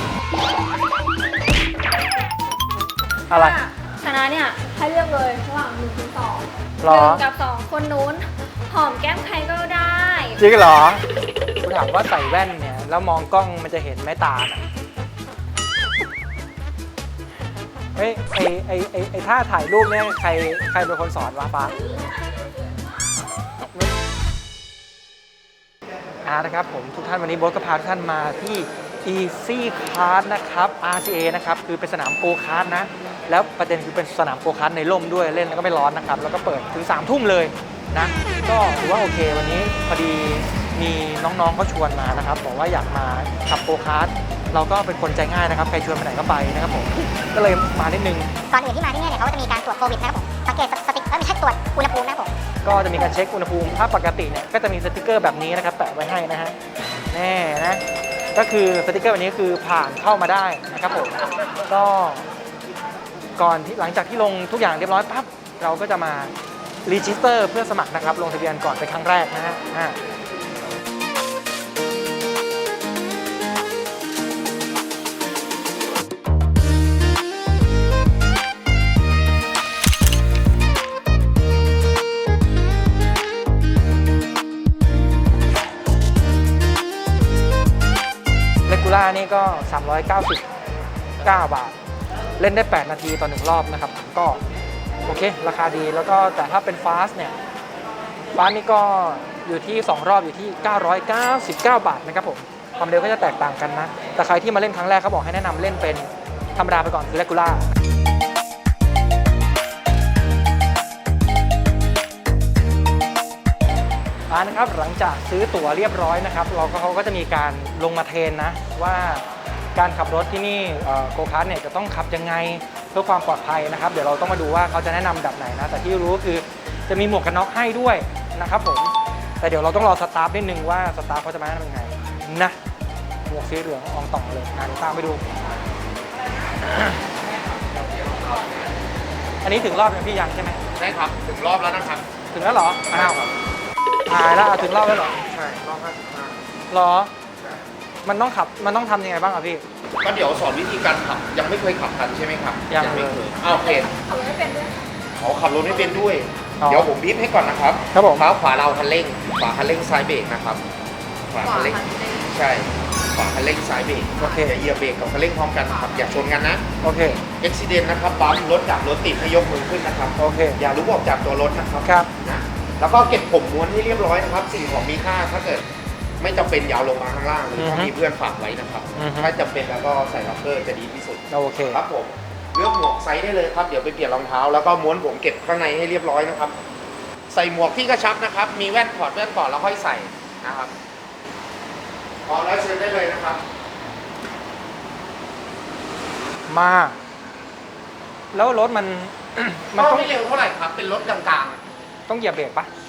อะไร ชนะเนี่ยให้เลือกเลยระหว่างหนึ่งถึงสองหรอ นึ่งกับสองคนนู้น หอมแก้มใครก็ได้ จริงเหรอกูถามว่าใส่แว่นเนี่ย แล้วมองกล้องมันจะเห็นไหมตาน่ะ เฮ้ยไอไอไอไอท่าถ่ายรูปเนี่ยใครใครเป็นคนสอนวะฟ้าอ่านะครับผมทุกท่านวันนี้โบ๊ทก็พาทุกท่านมาที่ Easy Kart นะครับ RCA นะครับคือเป็นสนามโกคาร์ทนะ แล้วประเด็นคือเป็นสนามโกคาร์ทในร่มด้วยเล่นแล้วก็ไม่ร้อนนะครับ แล้วก็เปิดถึง3ามทุ่มเลยนะ ก็ถือว่าโอเควันนี้พอดี มีน้องๆก็ชวนมานะครับ บอกว่าอยากมาขับโกคาร์ทเราก็เป็นคนใจง่ายนะครับใครชวนไปไหนก็ไปนะครับผมก็เลยมานิดนึงก่อนอื่นที่มาที่นี่เนี่ยเขาก็จะมีการตรวจโควิดนะครับผมสังเกตสติ๊กเออไม่ใช่ตรวจอุณหภูมินะครับผมก็จะมีการเช็คอุณหภูมิถ้าปกติเนี่ยก็จะมีสติกเกอร์แบบนี้นะครับแปะไว้ให้นะฮะแน่นะก็คือสติกเกอร์แบบนี้คือผ่านเข้ามาได้นะครับผมก็ก่อนที่หลังจากที่ลงทุกอย่างเรียบร้อยปั๊บเราก็จะมารีจิสเตอร์เพื่อสมัครนะครับ ลงทะเบียนก่อนเป็นครั้งแรกนะฮะ 399 บาท เล่นได้ 8 นาทีต่อหนึ่งรอบนะครับ ก็โอเค ราคาดีแล้วก็แต่ถ้าเป็นฟาสเนี่ยฟาสนี่ก็อยู่ที่ 2 รอบอยู่ที่ 999 บาทนะครับผมความเร็วก็จะแตกต่างกันนะ แต่ใครที่มาเล่นครั้งแรกเขาบอกให้แนะนำเล่นเป็นธรรมดาไปก่อนคือเลกูล่าอ่านะครับหลังจากซื้อตั๋วเรียบร้อยนะครับ เราก็เขาก็จะมีการลงมาเทรนนะว่า การขับรถที่นี่โกคาร์ทเนี่ยจะต้องขับยังไงเพื่อความปลอดภัยนะครับ เดี๋ยวเราต้องมาดูว่าเขาจะแนะนำแบบไหนนะ แต่ที่รู้ก็คือจะมีหมวกกันน็อกให้ด้วยนะครับผม แต่เดี๋ยวเราต้องรอสตาฟนิดนึงว่าสตาฟเขาจะมาแนะนำยังไงนะหมวกสีเหลืองอองต่องเลยอ่าเดี๋ยวตามไปดู อันนี้ถึงรอบยังพี่ยังใช่ไหมใช่ครับ ถึงรอบแล้วนะครับ ถึงแล้วเหรออ้าวตายแล้วเอาถึงรอบแล้วเหรอ ใช่ รอบห้าสิบห้าเหรอ มันต้องขับมันต้องทำยังไงบ้างอะพี่ ก็เดี๋ยวสอนวิธีการขับ ยังไม่เคยขับทันใช่ไหมครับยังไม่เลยเคยอ้าวโอเคขับรถไม่เป็นด้วยเขาขับรถไม่เป็นด้วย อ๋อเดี๋ยวผมบีบให้ก่อนนะครับครับผม เท้าขวาเราคันเร่งขวาคันเร่งซ้ายเบรกนะครับขวาคันเร่งใช่ขวาคันเร่งซ้ายเบรกโอเค อย่าเหยียบเบรกกับคันเร่งพร้อมกันครับอย่าชนกันนะโอเค อุบิเหตุนะครับปั๊มรถดับรถติดให้ยกมือขึ้นนะครับโอเค อย่าลุกออกจากตัวรถนะครับครับ นะแล้วก็เก็บผมม้วนให้เรียบร้อยนะครับสิ่งของมีค่าถ้าเกิด ไม่จำเป็นอยาวลงมาข้างล่างหรือถ้าอือฮึมีเพื่อนฝากไว้นะครับ อือฮึ ถ้าจำเป็นแล้วก็ใส่ล็อกเกอร์จะดีที่สุดโอเค ครับผมเลือกหมวกไซส์ได้เลยครับเดี๋ยวไปเปลี่ยนรองเท้าแล้วก็ม้วนผมเก็บข้างในให้เรียบร้อยนะครับ ใส่หมวกที่กระชับนะครับ มีแว่นถอดแว่นก่อนแล้วค่อยใส่นะครับพอแล้วเชิญได้เลยนะครับ มา แล้วรถมัน มันก็ต้องไม่เร็วเท่าไหร่ครับ เป็นรถกลางต้องเหยียบเบรกปะ